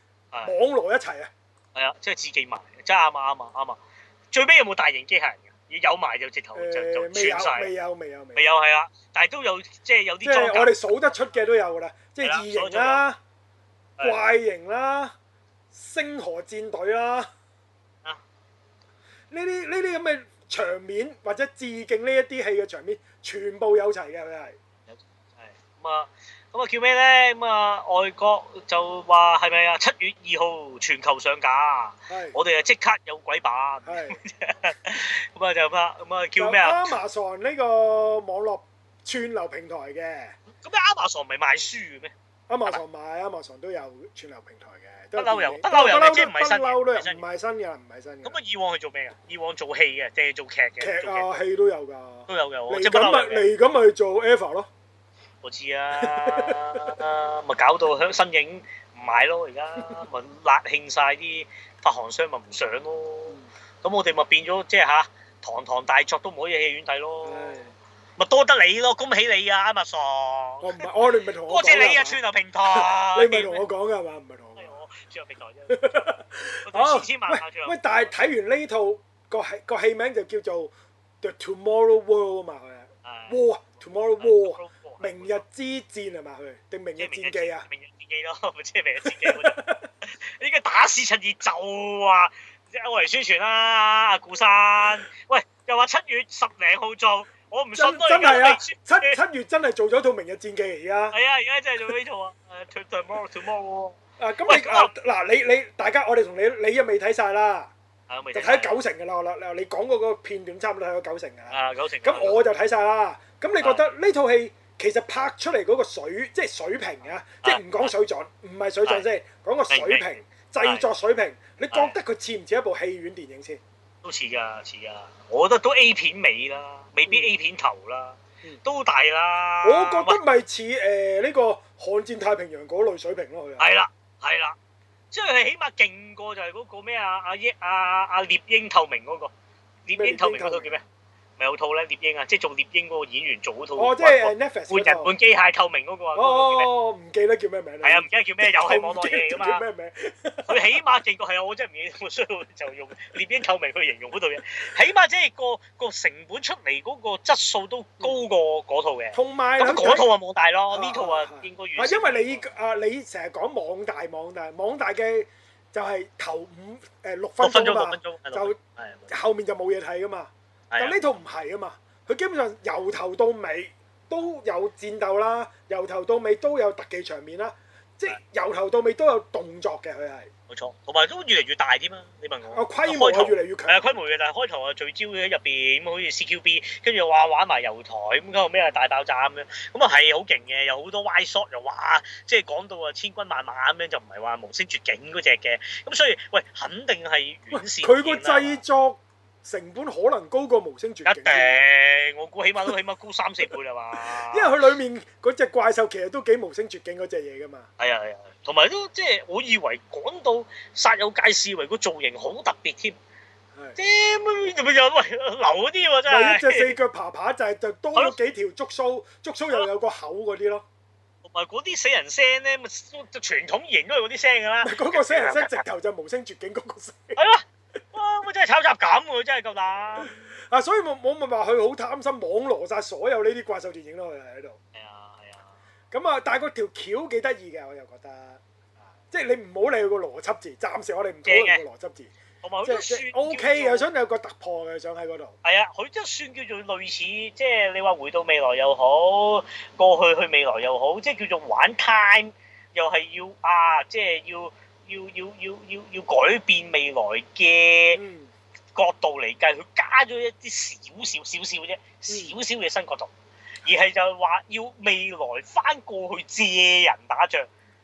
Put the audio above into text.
網係羅一齊啊！係啊，即係自己埋，真係啱啊啱啊啱啊！最尾有冇大型機械人㗎？有埋就直頭就誒就未有穿晒啦未，有未有未未有，有係啊，但係都有即係有即啲裝係我甲哋數得出嘅都有㗎啦，即係係啦異形啊啦、係怪形啦、星河戰隊啦，啊呢啲呢啲咁嘅場面或者致敬呢一啲戲嘅場面，全部有齊嘅佢係。係咁啊，咁啊叫咩咧？咁啊，外國就話係咪啊？七月二號全球上架，係我哋啊即刻有鬼版，係。咁啊就咁啦，咁啊 叫咩啊？ Amazon 呢個網絡串流平台嘅咁你 Amazon 唔係賣書嘅咩？ ，Amazon 買 Amazon 都有串流平台嘅，都不嬲有電影不嬲有不嬲即係唔係新嘅不嬲都有，唔係新嘅唔係新嘅，唔係新嘅。咁啊以往係做咩啊？以往做戲嘅定係做劇嘅？嗯劇做劇啊戲都有㗎，都有嘅，我嚟即係不緊咪嬲有嘅。嚟緊咪做 Eva 咯，我知啊，咪搞到香新影唔買咯，而家咪辣興晒啲發行商咪唔上咯。咁我哋咪變咗即係吓，堂堂大作都唔可以喺戲院睇咯。唉咪多得你咯，恭喜你啊，Amazon！我唔係我哋唔係同多我講謝你啊，㗎串係流平嘛，台。你唔係同我講㗎係嘛？唔係同我係講。我串流平台啫，我哋好千千萬萬串流喂平喂，台但係睇完呢套個戲個戲名就叫做 The Tomorrow World 啊嘛，佢係係 War 嗯係 Tomorrow War。À. Tomorrow War 明日之戰啊係嘛？佢定明日即係明日戰記啊？明日戰記咯， 即係明日戰記嗰 種。應該打屎趁熱就話，即係我嚟宣傳啦，阿顧生。喂，又話七月十零號做，我唔真信都真係啊！七七七月真係做咗套明日戰記而家。係啊，而家真係做呢套啊！誒，tomorrow tomorrow 啊，咁喂你咁啊啊嗱，你你大家我哋同你你又未睇晒啦，啊係我未就睇睇咗九成㗎啦。我啦，你講嗰個片段差唔多睇咗九成㗎啦。啊，九成。咁我就睇晒啦。咁你覺啊得呢套戲其實拍出嚟嗰個水即係水平啊，即係唔講水準，唔係水準先，講個水平、製作水平，你覺得佢似唔似一部戲院電影先？都似㗎，似㗎。我覺得都 A 片尾啦，未必嗯 A 片頭啦嗯，都大啦。我覺得咪似誒呢個《悍戰太平洋》嗰類水平咯，佢係。係啦，係啦，即係佢起碼勁過就係嗰個咩啊阿英阿阿獵鷹透明嗰個，獵鷹透明嗰套叫咩？咪有套咧獵鷹啊，即係做獵鷹嗰個演員做嗰套。哦，即係誒 Netflix 半嗰人套。半機械透明嗰個啊，嗰個叫咩？哦，唔記得叫咩名啦。係啊，唔記得叫咩，又係網絡嘢嚟㗎叫嘛。咩名？佢起碼勁過係啊，我真係唔記得，我所以我就用獵鷹透明去形容嗰套嘢。起碼即係個個成本出嚟嗰個質素都高過嗰套嘅。同埋咁嗰套啊冇大咯，啊呢套啊應該啊完。，因為你啊，你成日講網大網大網大嘅就係頭五誒六六分分鐘鐘啊六分鐘嘛，係六分鐘係就啊冇錯後面就冇嘢睇㗎嘛。係啊但呢套唔係啊嘛，佢基本上由頭到尾都有戰鬥啦，由頭到尾都有特技場面啦，即係由頭到尾都有動作嘅佢係，冇錯，同埋都越嚟越大添啊！你問個我，規模開頭係越嚟越強係。啊規模嘅，但係開頭啊聚焦喺入邊，咁啊好似 CQB，跟住話玩埋遊台，咁後尾啊大爆炸咁樣，咁啊係好勁嘅，有好多 Y shot 又哇，即係講到啊千軍萬馬咁樣，就唔係話無聲絕境嗰只嘅，咁所以喂肯定係喂遠視佢個製作成本可能高過無聲絕啊一境添，定，我估起碼都起碼高三四倍啦嘛， 因為佢裡面嗰只怪獸其實都幾無聲絕境嗰只嘢㗎嘛。係啊係啊，同埋都即係我以為講到殺有界視為個造型好特別添，係即係咁又喂 流嗰啲喎真咪係一。隻四腳爬爬就係就多咗幾條觸須，觸須又有個口嗰啲 咯。同埋嗰啲死人聲咧，咪就傳統型都係嗰啲聲㗎啦。 嗰個死人聲直頭就無聲絕境嗰個聲。 係咯，哇！我真係炒雜咁喎，真係夠膽。啊，所以我我咪話佢好貪心，網羅晒所有呢啲怪獸電影咯，佢係喺度。係啊係啊，咁啊，但係個條橋幾得意嘅，我又覺得。即係你唔好理佢個邏輯字，暫時我哋唔討論個邏輯字，同埋佢即都係即算係 O K 嘅，叫做想有個突破嘅，想喺嗰度。係啊，佢都算叫做類似，即係你話回到未來又好，過去去未來又好，即係叫做玩 time，又係要啊，即係要要要要要要改變未來嘅。嗯，角度嚟計，佢加咗一啲少少少少啫，少少嘅新角度。而係就係話要未來翻過去借人打仗，